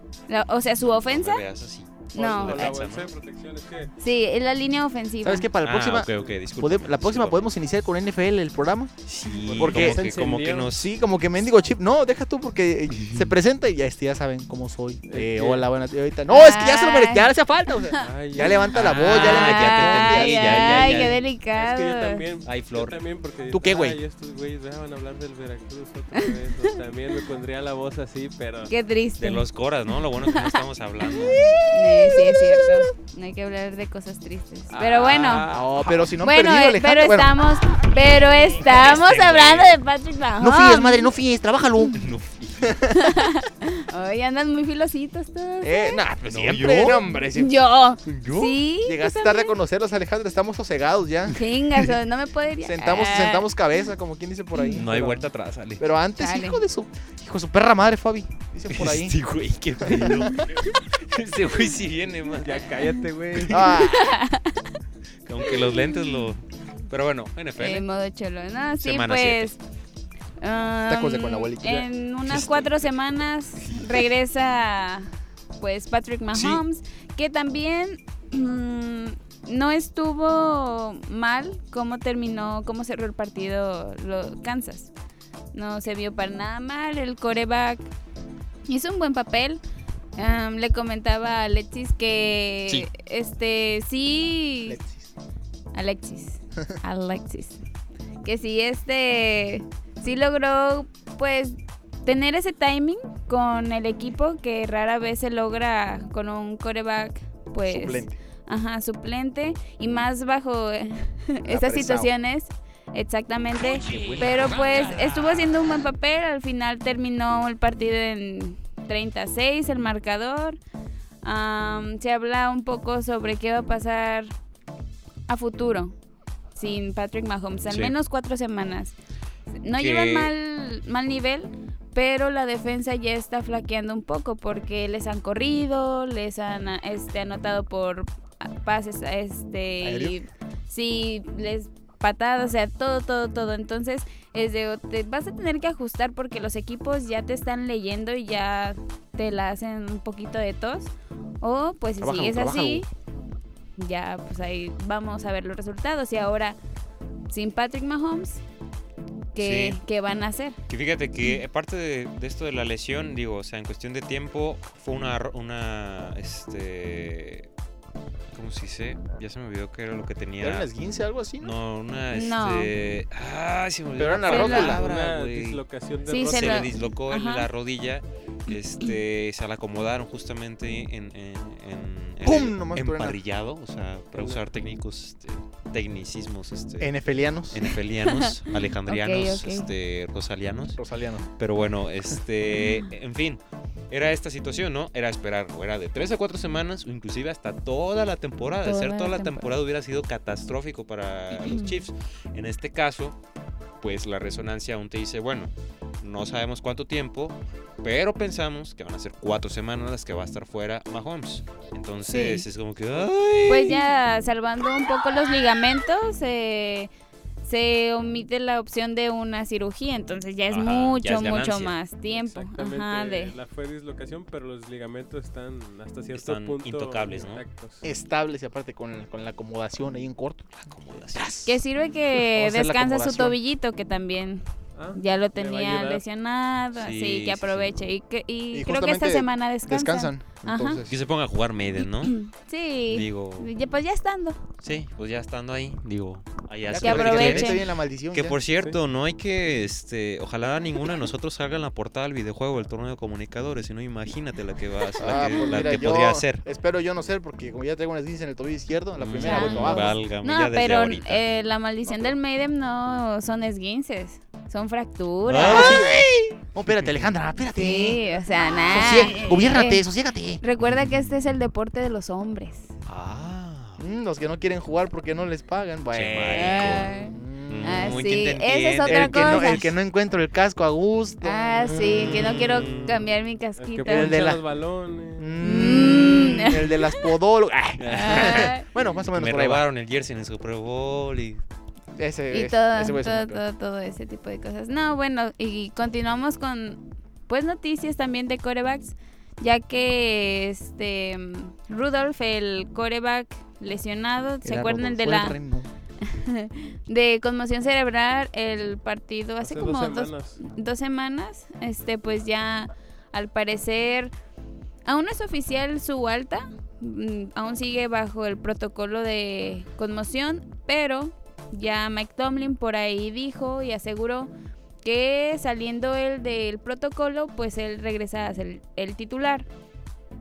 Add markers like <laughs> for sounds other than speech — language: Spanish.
La- o sea, su ofensa. Me veas así. No. Por la Defensa, bolsa de protección, es que. Sí, es la línea ofensiva. ¿Sabes qué? Para la Ah, próxima, ok, ok, disculpa. pode- la próxima podemos iniciar con NFL el programa. Sí, Porque- como que, como que Encendieron. nos... Sí, como que mendigo chip. No, deja tú porque eh, se presenta y ya, este, ya saben cómo soy. Eh, Eh, hola, buenas y ahorita. No, es que ya se lo merece, Ay. ya le hacía falta. o Ah. sea, Ay, ya levanta la voz, ya le Ah, metía. ya te entendí, Ay, ya, ya, ay, ya. qué Es delicado. que yo también. Ay, Flor. Yo también porque ¿Tú qué, güey? Ay, estos güeyes dejaban hablar del Veracruz otra vez. pues, también me pondría la voz así, pero. Qué triste. De los coras, ¿no? Lo bueno es que no estamos hablando. Eh, sí, es cierto. No hay que hablar de cosas tristes. Ah. Pero bueno. Ah, No, pero si no han bueno, perdido, eh, Alejandro. pero bueno, estamos, pero estamos Este hablando güey. de Patrick Mahomes. no fíes, madre, no <laughs> fíes, trabájalo. No, Ay, andan muy filositos todos. Eh, nah, pues No, siempre, yo. no, hombre. siempre. Yo. ¿Yo? Sí. Llegaste tarde a conocerlos, Alejandro. Estamos sosegados ya. Chingas, no me puedo ir. ya. Sentamos, Ah, sentamos cabeza, como quien dice por ahí. no hay Pero- vuelta atrás, Ale. Pero antes, Chale. hijo de su. Hijo de su perra madre, Fabi. Dicen <laughs> por ahí. Este güey, qué pedo. <laughs> Este güey sí viene, man. Ya cállate, <laughs> güey. Ah, Aunque los lentes lo... Pero bueno, NFL. eh, modo cholo. No, sí, Semana pues. um, Tacos de con la abuelita. En unas cuatro semanas regresa pues Patrick Mahomes, que también mm, no estuvo mal cómo terminó, cómo cerró el partido lo- Kansas. No se vio para nada mal, el coreback hizo un buen papel. Um, le comentaba a Alexis que Sí. este sí Alexis. Alexis. Alexis. Que sí, este. Sí logró, pues, tener ese timing con el equipo que rara vez se logra con un coreback, pues. Suplente. Ajá, suplente. Y más bajo eh, <laughs> estas Apresado. situaciones. Exactamente. Pero pues estuvo haciendo un buen papel. Al final terminó el partido en 36, el marcador. Am, se habla un poco sobre qué va a pasar a futuro sin Patrick Mahomes, al Sí. menos cuatro semanas. No Que- llevan mal, mal nivel, pero la defensa ya está flaqueando un poco porque les han corrido, les han este, anotado por a- pases a este Aéreo. y- sí, les patadas, o sea, todo, todo, todo. Entonces, es de, o te vas a tener que ajustar porque los equipos ya te están leyendo y ya te la hacen un poquito de tos. O pues si Trabájalo, sigues así, ya pues ahí vamos a ver los resultados. Y ahora, sin Patrick Mahomes, ¿qué, Sí. qué van a hacer? Que fíjate que aparte de, de esto de la lesión, digo, o sea, en cuestión de tiempo, fue una, ro- una, este, ¿cómo se dice? Ya se me olvidó que era lo que ¿Era un tenía. esguince algo así, no? No, una, No. este, ah, se me olvidó. Pero era una la rótula. palabra, Una güey. dislocación de Sí, rostro. Pues Se la- le dislocó en Ajá. la rodilla, este, <clears throat> se la acomodaron justamente en, en, en- en ¡Pum! el Nomás por una- emparrillado, o sea, para usar técnicos, este, tecnicismos, este, NFLianos. NFLianos, alejandrianos, <laughs> ok. este, rosalianos. Rosalianos. Pero <laughs> bueno, este, en fin, era esta situación, ¿no? Era esperar, o era de tres a cuatro semanas, o inclusive hasta toda la temporada. De Toda ser la toda la temporada. temporada hubiera sido catastrófico <clears throat> para los Chiefs. En este caso, pues la resonancia aún te dice, bueno, no sabemos cuánto tiempo, pero pensamos que van a ser cuatro semanas las que va a estar fuera Mahomes. Entonces es como que, ¡ay! Pues ya salvando un poco los ligamentos, eh, se omite la opción de una cirugía, entonces ya es Ajá, ya mucho, es ganancia. mucho más tiempo. Exactamente. Ajá, de... La fue dislocación, pero los ligamentos están hasta cierto Están punto. intocables, ¿no? intactos. Eh, Estables y aparte con, con la acomodación ahí en corto. Acomodación. Que sirve que Vamos a hacer la descansa su acomodación. tobillito, que también Ah, ya lo le va a tenía ayudar. lesionado, Sí, así sí, que aproveche. Y, que- y creo que esta justamente semana descansan. descansan, Ajá. entonces. Que se ponga a jugar Maiden, ¿no? <clears throat> Sí. Digo- Ya- pues ya estando. Sí, pues ya estando ahí, digo, ahí Ya así que lo quieren. aprovechen. Está bien la maldición. Que ya. por cierto, no hay que, este, ojalá ninguno de nosotros salga en la portada del videojuego del torneo de comunicadores, sino imagínate la que vas, la Ah, que, pues la mira, que yo podría ser. Espero yo no ser, porque como ya traigo una esguince en el tobillo izquierdo, la primera Ya. vuelta abajo. Válgame, No, ya desde pero ahorita. eh, la maldición del Maiden no son esguinces, son fracturas. Ah, sí. Oh, espérate, Alejandra, espérate. Sí, o sea, nada. Socie- gobiérnate, Eh, sosiégate. Recuerda que este es el deporte de los hombres. Ah, Mm, los que no quieren jugar porque no les pagan. Bueno. Ah, Mm. ah, muy sí, te esa es entiendo. otra el, que no, cosa. el que no encuentro el casco a gusto. Mm. Ah, sí, que no quiero cambiar mi El que casquita. El de poncha la- los balones. Mm, Mm. el de <laughs> las podólogas. <laughs> Ah, bueno, más o menos me por ahí va. robaron el jersey en el Super Bowl y Ese, y es- todo, ese güey es un todo, campeón. todo, todo ese tipo de cosas. No, bueno, y continuamos con pues noticias también de corebacks, ya que este Rudolph, el coreback lesionado, ¿se Era acuerdan Rodolfo de el la Reno. de conmoción cerebral el partido hace, Hace como dos dos, semanas. dos semanas, este, pues ya al parecer aún no es oficial su alta, mm, aún sigue bajo el protocolo de conmoción, pero ya Mike Tomlin por ahí dijo y aseguró que saliendo él del protocolo, pues él regresa a ser el titular.